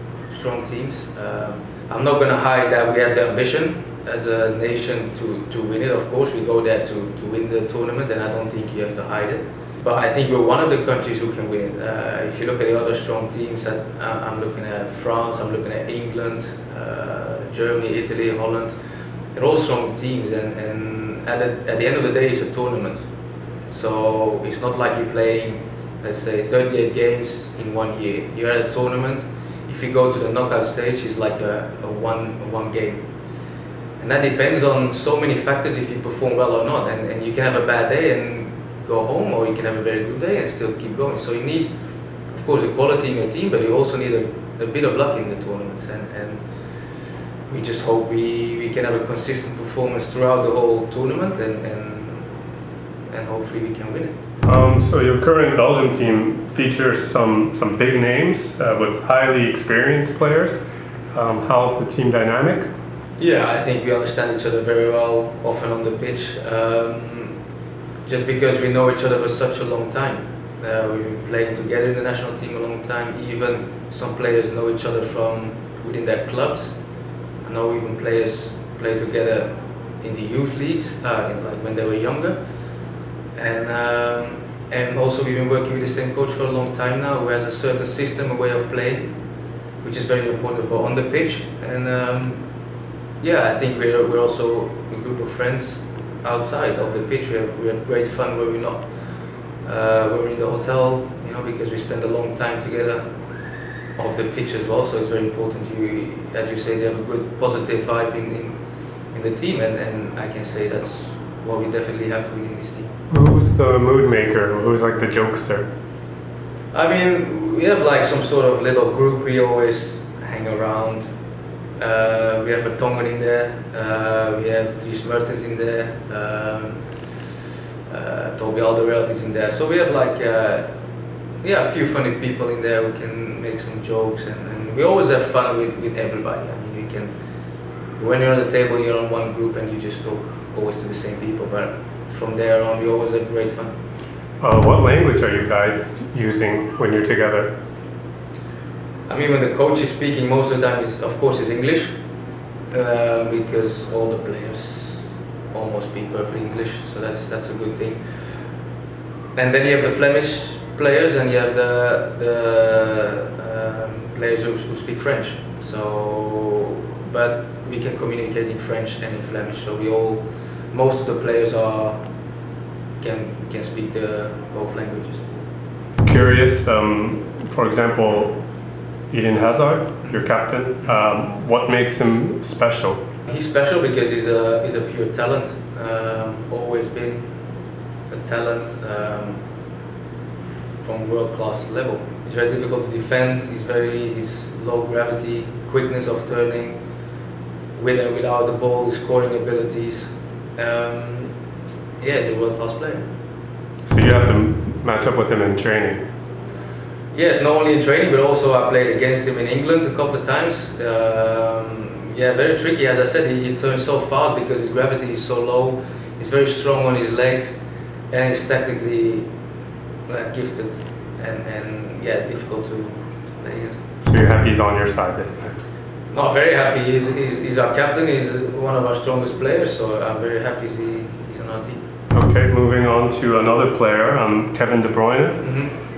strong teams. Um, I'm not going to hide that we have the ambition as a nation to, to win it. Of course, we go there to, to win the tournament, and I don't think you have to hide it. But I think we're one of the countries who can win. Uh, if you look at the other strong teams, that I'm looking at France, I'm looking at England, uh, Germany, Italy, Holland. They're all strong teams, and, and at, the, at the end of the day, it's a tournament. So it's not like you're playing, let's say, 38 games in one year. You're at a tournament. If you go to the knockout stage, it's like a, a one a one game. And that depends on so many factors if you perform well or not. And, and you can have a bad day and go home, or you can have a very good day and still keep going. So you need, of course, a quality in your team, but you also need a, a bit of luck in the tournaments. And, and we just hope we, we can have a consistent performance throughout the whole tournament and, and, and hopefully we can win it. Um, so your current Belgium team features some, some big names uh, with highly experienced players. Um, how's the team dynamic? Yeah, I think we understand each other very well, often on the pitch. Um, just because we know each other for such a long time. Uh, we've been playing together in the national team a long time. Even some players know each other from within their clubs. I know even players play together in the youth leagues, uh, like when they were younger. And um, and also we've been working with the same coach for a long time now, who has a certain system, a way of playing, which is very important for on the pitch. And um, yeah, I think we're, we're also a group of friends outside of the pitch. We have, we have great fun where we're not, uh, when we're in the hotel, you know, because we spend a long time together off the pitch as well. So it's very important. You, as you say, they have a good positive vibe in, in, in the team, and, and I can say that's what we definitely have within this team. Who's the mood maker? Who's like the jokester? I mean, we have like some sort of little group we always hang around uh, we have Vertonghen in there, uh, we have Dries Mertens in there, um, uh, Toby Alderweireld is in there. So we have like, uh, yeah, a few funny people in there who can make some jokes and, and we always have fun with, with everybody. I mean, you can, when you're on the table, you're on one group and you just talk always to the same people, but from there on, we always have great fun. Uh, what language are you guys using when you're together? I mean, when the coach is speaking, most of the time, is of course, is English, uh, because all the players almost speak perfect English, so that's that's a good thing. And then you have the Flemish players, and you have the the um, players who, who speak French. So, but we can communicate in French and in Flemish. So we all, most of the players are can can speak the both languages. Curious, um, for example, Eden Hazard, your captain. Um, what makes him special? He's special because he's a he's a pure talent. Um, always been a talent um, from world class level. He's very difficult to defend. He's very he's low gravity, quickness of turning, with and without the ball, his scoring abilities. Um, yeah, he's a world class player. So you have to match up with him in training. Yes, not only in training, but also I played against him in England a couple of times. Um, yeah, very tricky. As I said, he, he, turns so fast because his gravity is so low. He's very strong on his legs, and he's tactically uh, gifted, and, and yeah, difficult to, to play against. So you're happy he's on your side this time? Not very happy. He's, he's, he's our captain. He's one of our strongest players, so I'm very happy he, he's on our team. Okay, moving on to another player, um, Kevin De Bruyne. Mm -hmm.